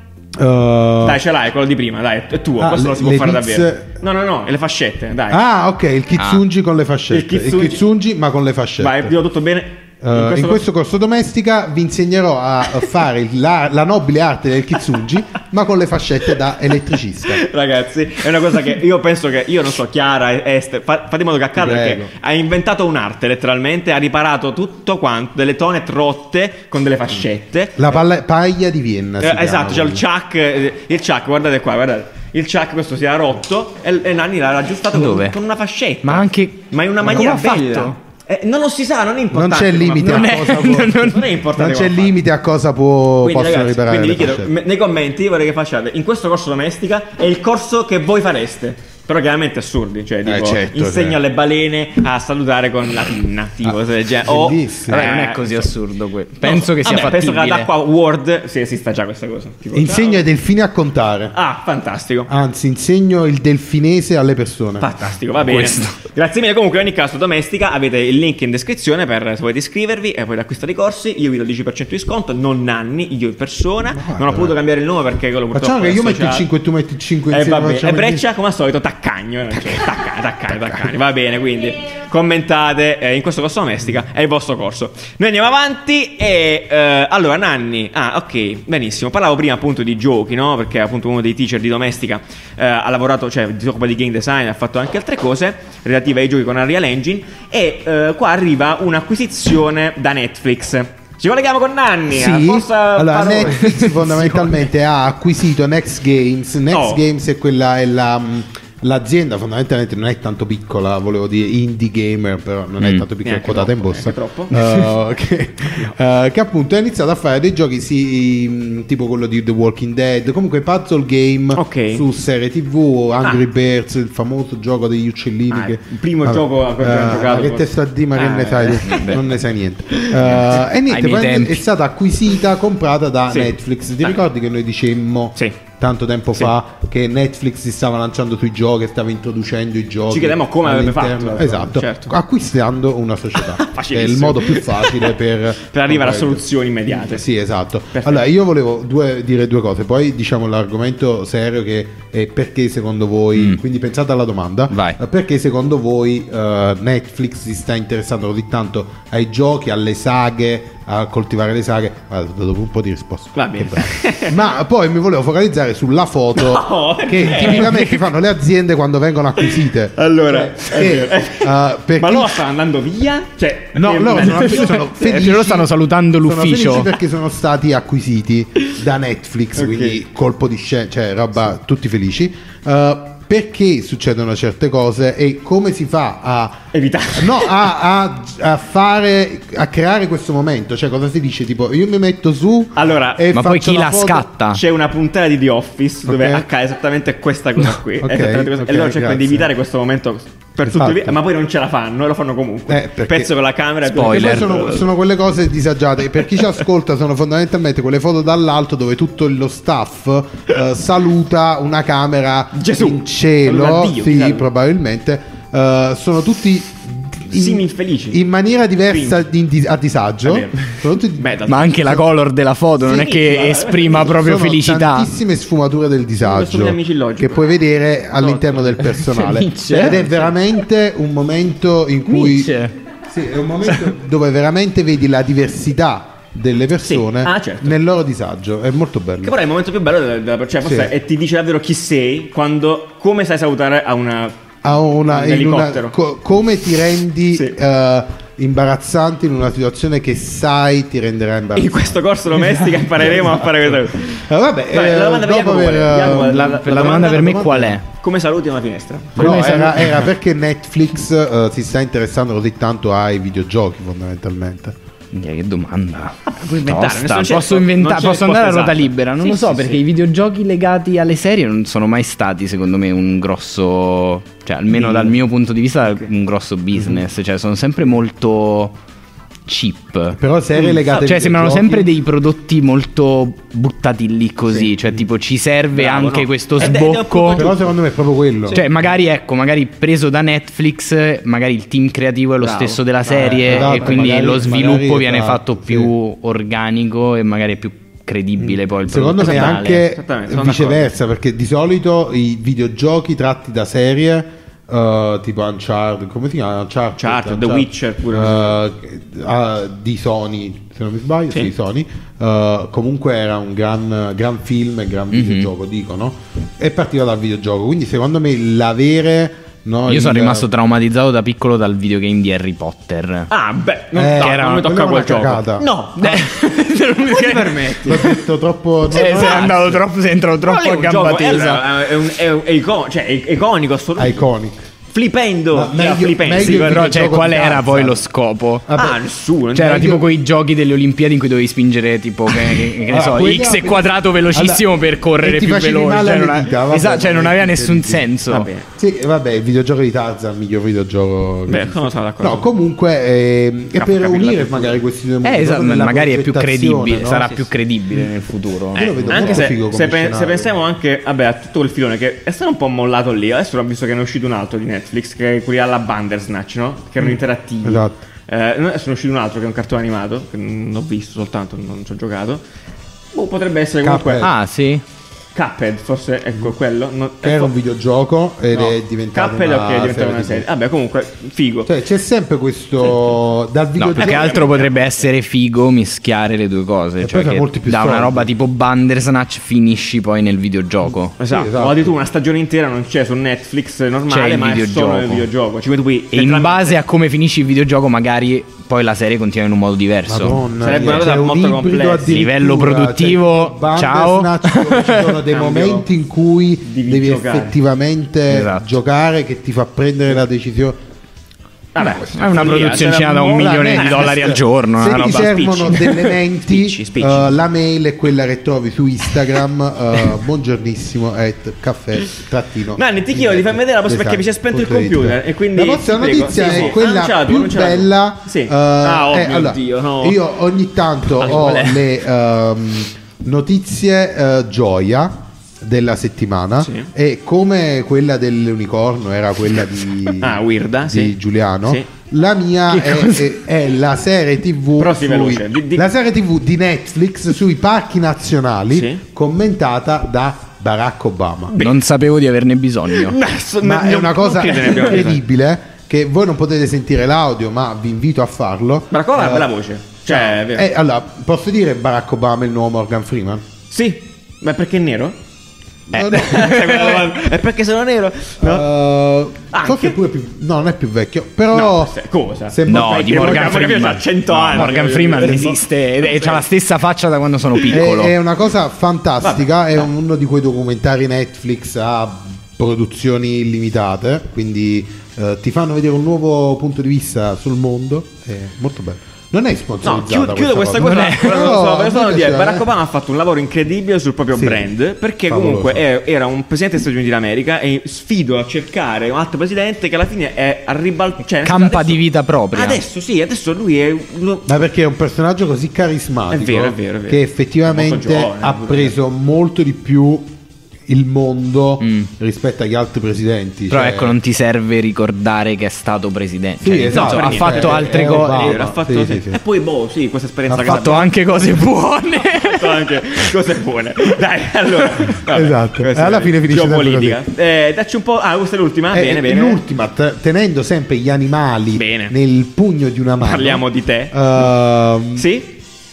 eh, Dai, ce l'hai, quello di prima, dai, è tuo. Ah, questo lo le- si può le fare pizze- davvero. No, no, no, e le fascette, dai. Ah, ok, il kitsungi con le fascette. Il Il kitsungi- kitsungi, ma con le fascette. Vai, dico tutto bene. certo. Eh, in questo corso domestica vi insegnerò a fare la, la nobile arte del kitsungi, ma con le fascette da elettricista. Ragazzi, è una cosa che io penso che io non so, Chiara, e- Esther, fa- fate in modo che accada perché Prego. ha inventato un'arte letteralmente, ha riparato tutto quanto, delle tone rotte con delle fascette. La palla- paglia di Vienna. si Eh, chiama esatto, c'è il quella. chuck, eh, il chuck, guardate qua, guardate. Il chuck questo si era rotto e, e Nanni l'ha aggiustato con, Dove? con una fascetta. Ma anche- Ma in una ma maniera come ha bella. fatto? Eh, non lo si sa, non è Non importante. c'è come- limite non a è- cosa può- non- non è importante. non c'è come ha fatto. limite a cosa può, Quindi, possono ragazzi, riparare quindi le vi chiedo fascette. me- nei commenti io vorrei che facciate in questo corso domestica è il corso che voi fareste. Però chiaramente assurdi, cioè tipo certo, insegno cioè. alle balene a salutare con la pinna, tipo Ah, se- cioè, o- bellissimo. Vabbè, non eh, è così insomma. assurdo quello. Penso che sia Vabbè, fattibile. Penso che ad Acqua Word sì, esista già questa cosa. Tipo, Insegno ai ciao. delfini a contare. Ah, fantastico. Anzi, insegno il delfinese alle persone. Fantastico, va bene. Questo. Grazie mille. Comunque, in ogni caso, domestica avete il link in descrizione per se volete iscrivervi e poi acquistare i corsi. Io vi do il 10% di sconto, non Nanni, io in persona. non ho guarda. potuto cambiare il nome perché quello purtroppo Facciamo che è io metto il associato. 5 e tu metti il 5 Eh, insieme. vabbè, facciamo e il- Breccia come al solito taccagno, cioè, tacca- taccagno, taccagno. va bene quindi Eh. commentate eh, in questo corso domestica è il vostro corso noi andiamo avanti e eh, allora Nanni ah ok benissimo parlavo prima appunto di giochi no perché appunto uno dei teacher di domestica eh, ha lavorato cioè si occupa di game design ha fatto anche altre cose relative ai giochi con Unreal Engine e eh, qua arriva un'acquisizione da Netflix ci colleghiamo con Nanni Sì, a forza allora parole. Netflix fondamentalmente ha acquisito Next Games. Next Oh. Games è quella è la, mh, l'azienda fondamentalmente non è tanto piccola, volevo dire indie gamer, però non è Mm. tanto piccola, è Neanche quotata in troppo, borsa. neanche Eh, che, eh, che appunto ha iniziato a fare dei giochi sì, mh, tipo quello di The Walking Dead, comunque puzzle game Ok. su serie TV, Angry Ah. Birds, il famoso gioco degli uccellini Ah, che il primo gioco a cui abbiamo eh, giocato, Che forse. te sta di ma che Ah, ne sai? vabbè. Non ne sai niente. Eh, e niente, Ai miei praticamente tempi. è stata acquisita, comprata da Sì. Netflix. Ti Ah. ricordi che noi dicemmo Sì. tanto tempo Sì. fa che Netflix si stava lanciando sui giochi, stava introducendo i giochi. Ci chiediamo come avrebbe all'interno- fatto, Esatto, certo. acquistando una società. che è il Facilissimo. modo più facile per, Per arrivare a comprare- soluzioni immediate. Sì, esatto. Perfetto. Allora, io volevo due- dire due cose, poi diciamo l'argomento serio che è perché secondo voi, Mm. quindi pensate alla domanda, Vai. eh, perché secondo voi eh, Netflix si sta interessando così tanto ai giochi, alle saghe, a coltivare le saghe? Guarda, dopo un po' di risposta. Va bene. Che bello. Ma poi mi volevo focalizzare sulla foto No, che perché? tipicamente fanno le aziende quando vengono acquisite. Allora, Cioè, che, eh, per ma chi- loro stanno andando via? Cioè, No, eh, loro sono, sono felici. loro stanno salutando Sono l'ufficio. felici perché sono stati acquisiti da Netflix, Ok. quindi colpo di scena, cioè roba, tutti felici. Uh, perché succedono certe cose e come si fa a. evitare. No, a, a- a fare a creare questo momento, cioè cosa si dice? Tipo, io mi metto su Allora, e Ah, Ma poi faccio chi una la foto- scatta? C'è una puntata di The Office dove Ok. accade esattamente questa cosa qui. ok, Esattamente questa- ok, e loro cercano di grazie. evitare questo momento per tutto Esatto. il vi- ma poi non ce la fanno e lo fanno comunque. Eh, perché- Pezzo con la camera e poi- Perché poi Spoiler. sono, sono quelle cose disagiate. Per chi ci ascolta, sono fondamentalmente quelle foto dall'alto dove tutto lo staff eh, saluta una camera Gesù. in cielo. Saluta Dio, diciamo. sì, chi saluta? probabilmente. Eh, sono tutti in, Simili felici. in maniera diversa di- di- a È disagio. vero. Sono tutti- Metal. Ma anche la color della foto non Sì, è che guarda, esprima proprio sono felicità. tantissime sfumature del Sono disagio gli amici illogici. che puoi vedere all'interno Otto. del personale. Nietzsche. Ed è veramente un momento in cui Nietzsche. Sì, è un momento dove veramente vedi la diversità delle persone Sì. Ah, certo. nel loro disagio. È molto bello. Che però è il momento più bello della, della- cioè, forse Sì. e ti dice davvero chi sei quando come sai salutare a una Ha una- Un in una- elicottero. co- come ti rendi Sì. eh, imbarazzante in una situazione che sai ti renderà in imbarazzante. questo corso domestica Esatto. impareremo a fare questa cosa. Eh, vabbè, Vai, eh, la domanda per dopo Jacopo aver, qual è? Jacopo, eh, La, La- la la domanda per me domanda- qual è? Come saluti una finestra? No, Come era, sai- era perché Netflix eh, si sta interessando così tanto ai videogiochi fondamentalmente. Minchia, Che domanda. puoi inventare, Tosta. nessuno c'è- posso non inventare, c'è risposta posso andare a ruota esatta. libera. Non Sì, lo so sì, perché sì. i videogiochi legati alle serie non sono mai stati, secondo me, un grosso. Cioè, almeno Mm. dal mio punto di vista, un grosso Mm-hmm. business. Cioè, sono sempre molto cheap. Però serie legate ai Cioè, sembrano videogiochi- sempre dei prodotti molto buttati lì così. Cioè, tipo, ci serve Bravo, anche no. Eh, questo Ed è- ed è un sbocco. punto Però secondo me è proprio quello. Cioè, magari ecco, magari preso da Netflix, magari il team creativo è lo Bravo. stesso della serie esatto, e quindi magari- lo sviluppo magari, viene esatto, fatto sì. più organico e magari più credibile poi il Secondo prodotto me finale. anche Esattamente, sono viceversa, perché di solito i videogiochi tratti da serie eh, tipo Uncharted, come si chiama? Uncharted, Uncharted, The Witcher pure. eh, ah, di Sony, se non mi sbaglio, Sì. sì, Sony. Eh, comunque era un gran, gran film e gran Mhm. videogioco, dicono. E partiva dal videogioco, quindi secondo me l'avere no, Io il- sono rimasto traumatizzato da piccolo dal videogame di Harry Potter. Ah, beh, non, Eh, no, era- non mi tocca quella quel è una gioco. cagata. No, no. non mi permetti. L'ho detto troppo no, no, Eh, sei no, Esatto. andato troppo, sei entrato troppo a gamba tesa. Eh, È, un- è, un- è icon- cioè, è iconico, assolutamente. iconic. Flipendo. Ecco. Ma cioè, meglio- flipensi, meglio- guarda. Però, cioè, videogioco qual di era danza. poi lo scopo? Vabbè. Ah, nessuno. Cioè, era meglio- tipo quei giochi delle Olimpiadi in cui dovevi spingere tipo che, che- che ne so, Allora, quella- x quadrato velocissimo Allora, per correre e ti più facevi veloce. male Cioè, alle non ha- dita, vabbè, esatto, cioè, non vabbè, aveva che nessun dici. senso. Eh, Va bene. Sì, vabbè, il videogioco di Tarzan, miglior videogioco. Beh, sono stato d'accordo. No, comunque, ehm, è Cap- per Ah, capire la unire cultura. magari questi due mondi. Eh, esatto, proprio nella magari è più progettazione, credibile, no? sarà Sì, Eh, più credibile nel futuro. Io lo vedo Eh, anche molto se, figo come se, pen- scenario. se pensiamo anche vabbè, a tutto quel filone che è stato un po' mollato lì, adesso ho visto che ne è uscito un altro di Netflix, che è quelli alla Bandersnatch, no? Che erano interattivi. Esatto. Eh, adesso ne è uscito un altro che è un cartone animato, che non ho visto soltanto, non ci ho giocato. Boh, potrebbe essere comunque Cuphead. Mm. Ah, sì? Cuphead, forse ecco quello. no- Che era ecco- un videogioco ed no, è diventato Cuphead, una, ok, è diventata una TV. serie. Vabbè, comunque, figo. Cioè, c'è sempre questo. Dal No, videogioco. più che altro potrebbe essere figo mischiare le due cose. E Cioè, poi fa che molti più da una soldi. roba tipo Bandersnatch finisci poi nel videogioco. Esatto, Sì, esatto. ho detto una stagione intera non c'è su Netflix normale, C'è il ma è solo videogioco. nel videogioco. Ci metti qui E in base a come finisci il videogioco, magari poi la serie continua in un modo diverso. Madonna, Sarebbe una mia, cosa c'è un molto ibrido complessa. addirittura, Livello produttivo, cioè, ciao. Bandersnatch, Ci sono dei Cambio. momenti in cui Devi devi giocare. effettivamente Esatto. giocare che ti fa prendere la decisione. Vabbè, È una produzioncina da un Ora, milione Netflix, di dollari al giorno. Se una ti roba- servono spicci. delle menti, Spicci, spicci. eh, la mail è quella che trovi su Instagram. eh, buongiornissimo at caffè trattino. Esatto, Nanni, ti chiedo di farmi vedere la prossima perché mi si è spento il computer, e quindi la prossima ti prego, notizia sì, è sì. Ah, quella Annunciato, più annunciato. bella. Sì. eh, Ah, oh eh, mio Dio, no. Io ogni tanto Ah, ho qual è? le ehm, notizie eh, gioia. della settimana Sì. e come quella dell'unicorno era quella di, Ah, Weirda, di sì. Giuliano Sì. la mia Che è, cosa- è- è la serie tv Però sì, sui- veloce, di- di- la serie tv di Netflix sui parchi nazionali Sì. commentata da Barack Obama Non sapevo di averne bisogno. Ma, so- ma non- è una non cosa credo ne abbiamo bisogno. incredibile eh, che voi non potete sentire l'audio ma vi invito a farlo Ma la cosa ha una Eh, bella voce. Cioè, è vero. eh, allora, posso dire Barack Obama è il nuovo Morgan Freeman? Sì, ma perché è nero? No, no. Cioè, quella domanda- è perché sono nero? No. Eh, Anche? forse pure più no, non è più vecchio, però No, se- cosa? sembra No, vecchio. di Morgan, Freeman. c'ha 100 No, anni. Morgan Freeman Tipo- esiste ed è- ha la stessa faccia da quando sono È, piccolo. è una cosa fantastica, è uno di quei documentari Netflix a produzioni limitate, quindi eh, ti fanno vedere un nuovo punto di vista sul mondo, è molto bello. Non è No, sponsorizzata chiudo, chiudo questa cosa. cosa. però non so, però sono mi di- piaceva, Barack eh. Obama ha fatto un lavoro incredibile sul proprio Sì, brand. Perché favoloso. comunque è- era un presidente degli Stati Uniti d'America. E sfido a cercare un altro presidente che alla fine è a ribaltare. Cioè, nel senso, Campa adesso- di vita propria. Adesso sì, adesso lui è. uno- Ma perché è un personaggio così carismatico È vero, è vero, è vero. che Molto effettivamente giovane, ha pure. preso molto di più il mondo Mm. rispetto agli altri presidenti. Però cioè- ecco, non ti serve ricordare che è stato presidente. Sì, Cioè, nel esatto. senso, No, ha per fatto niente. altre Eh, cose. Obama. Vero, ha fatto Sì, sì, sì. E poi, boh, sì, questa esperienza Ha Ha che fatto l'abbiamo- anche cose buone. Ha fatto anche cose buone. Dai, allora. vabbè, Esatto. questa Alla è fine finisce sempre geopolitica. Eh, dacci un po'. Ah, questa è l'ultima. Eh, bene, eh, bene. L'ultima, te- tenendo sempre gli animali Bene. nel pugno di una mano. Parliamo di te. ehm, Sì?